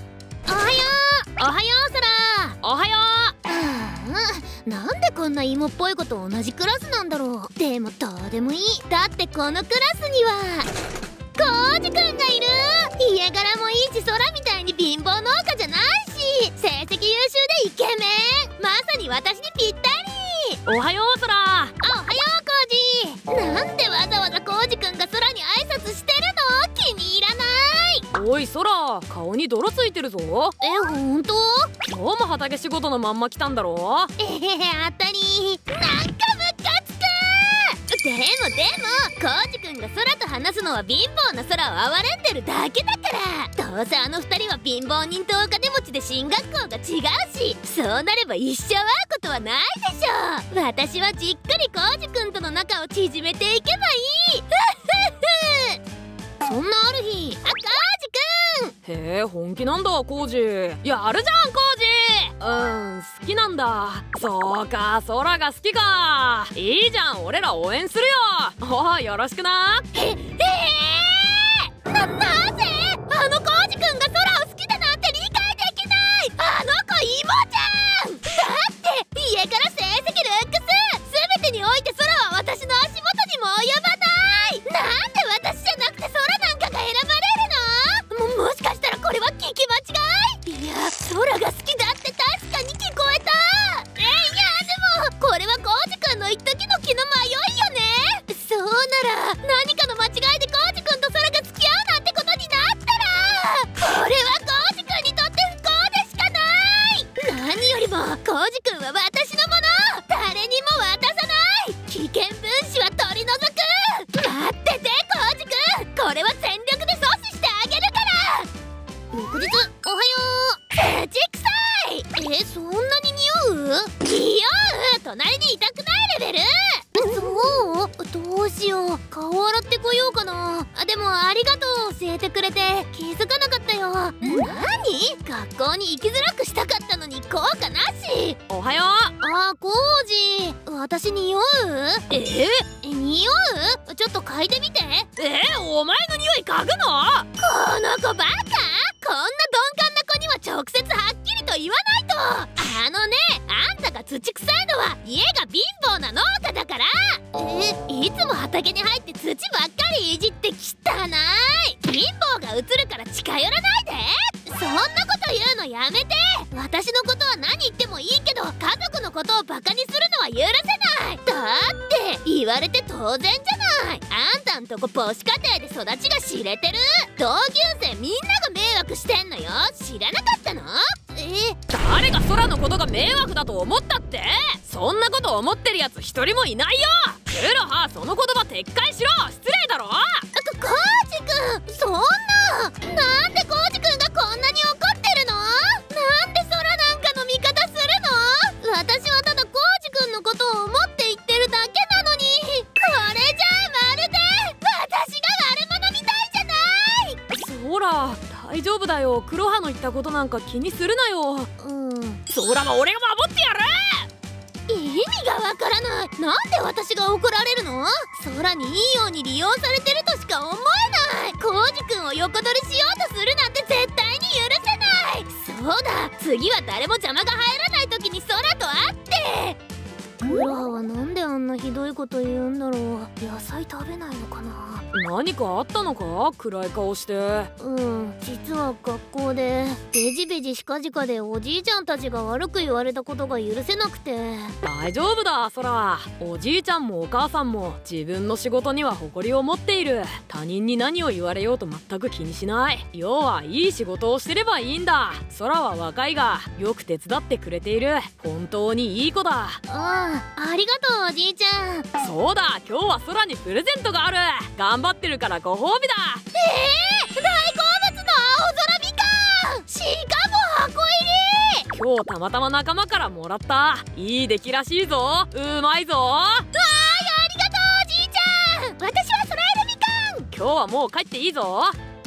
おはよう。おはようそらおはようなんでこんな芋っぽい子と同じクラスなんだろう。でもどうでもいいだってこのクラスにはコウジくんがいる家柄もいいし空みたいに貧乏農家じゃないし成績優秀でイケメンまさに私にぴったり。うおはようそらあおはようコウジなんでわざわざコウジくんが空に挨拶してるの？気に入らない。おいそら顔に泥ついてるぞ。えほんと？今日も畑仕事のまんま来たんだろ？えへへあたり。なんかムカつく。でもでもコウジくんが空と話すのは貧乏な空を哀れんでるだけだから。どうせあの二人は貧乏人とお金持ちで進学校が違うし。そうなれば一生会うことはないでしょ。私はじっくりコウジくんとの仲を縮めていけばいい。そんなある日あコウジくんへえ本気なんだコウジ。やるじゃんコウジうん好きなんだ。そうか空が好きか。いいじゃん俺ら応援するよ。おいよろしくな。ええー、な、なぜ？あのコウジくんが空を好きだなんて理解できない。あの子芋じゃん。だって家から成績ルックス全てにおいて空は私の足元にも及ばない。なんで私じゃなくて空なんかが選ばれるの？も、もしかしたらこれは聞き間違い？いや、空がコウジくんは私のもの誰にも渡さない危険分子は取り除く待っててコウジくんこれは全力で阻止してあげるから翌日おはよう土臭いえそんなに匂う匂う隣にいたくないレベルそうどうしよう顔洗ってこようかなあでもありがとう教えてくれて気づかなかったよ何学校に行きづらくしたかったのに効果はよあコウジ私匂う？うええ匂う？ちょっと嗅いでみて。えお前の匂い嗅ぐの？この子バカ。こんな鈍感な子には直接はっきりと言わないと。あのねあんたが土臭いのは家が貧乏な農家だからえいつも畑に入って土ばっかりいじって汚い。貧乏が映るから近寄らないで。そんなこと言うのやめて。私のことは何言ってもいいけど家族のことをバカにするのは許せない。だって言われて当然じゃない。あんたんとこ母子家庭で育ちが知れてる。同級生みんなが迷惑してんのよ。知らなかったの？え誰が空のことが迷惑だと思ったって？そんなこと思ってるやつ一人もいないよ。クロハその言葉撤回しろ！失礼だろ！コージくんそんななんでコージくんがこんなに怒ってるの？なんで空なんかの味方するの？私はただコージくんのことを思って言ってるだけなのに。これじゃあまるで私が悪者みたいじゃない！そら大丈夫だよ。黒羽の言ったことなんか気にするなよ。うん。そらは俺が守ってやる意味がわからない。なんで私が怒られるの？空にいいように利用されてるとしか思えない。コウジ君を横取りしようとするなんて絶対に許せない。そうだ。次は誰も邪魔が入らない時に空と会って。クロハはなんであんなひどいこと言うんだろう。野菜食べないのかな？何かあったのか？暗い顔して。うん実は学校で。ベジベジしかじかでおじいちゃんたちが悪く言われたことが許せなくて。大丈夫だそらおじいちゃんもお母さんも自分の仕事には誇りを持っている。他人に何を言われようと全く気にしない。要はいい仕事をしてればいいんだ。空は若いがよく手伝ってくれている。本当にいい子だ。ああありがとうおじいちゃん。そうだ今日は空にプレゼントがある。頑張ってるからご褒美だ。えー、大好物の青空みかん。しかも箱入り。今日たまたま仲間からもらった。いい出来らしいぞ。うまいぞ。わーいありがとうおじいちゃん。私今日はもう帰っていいぞ。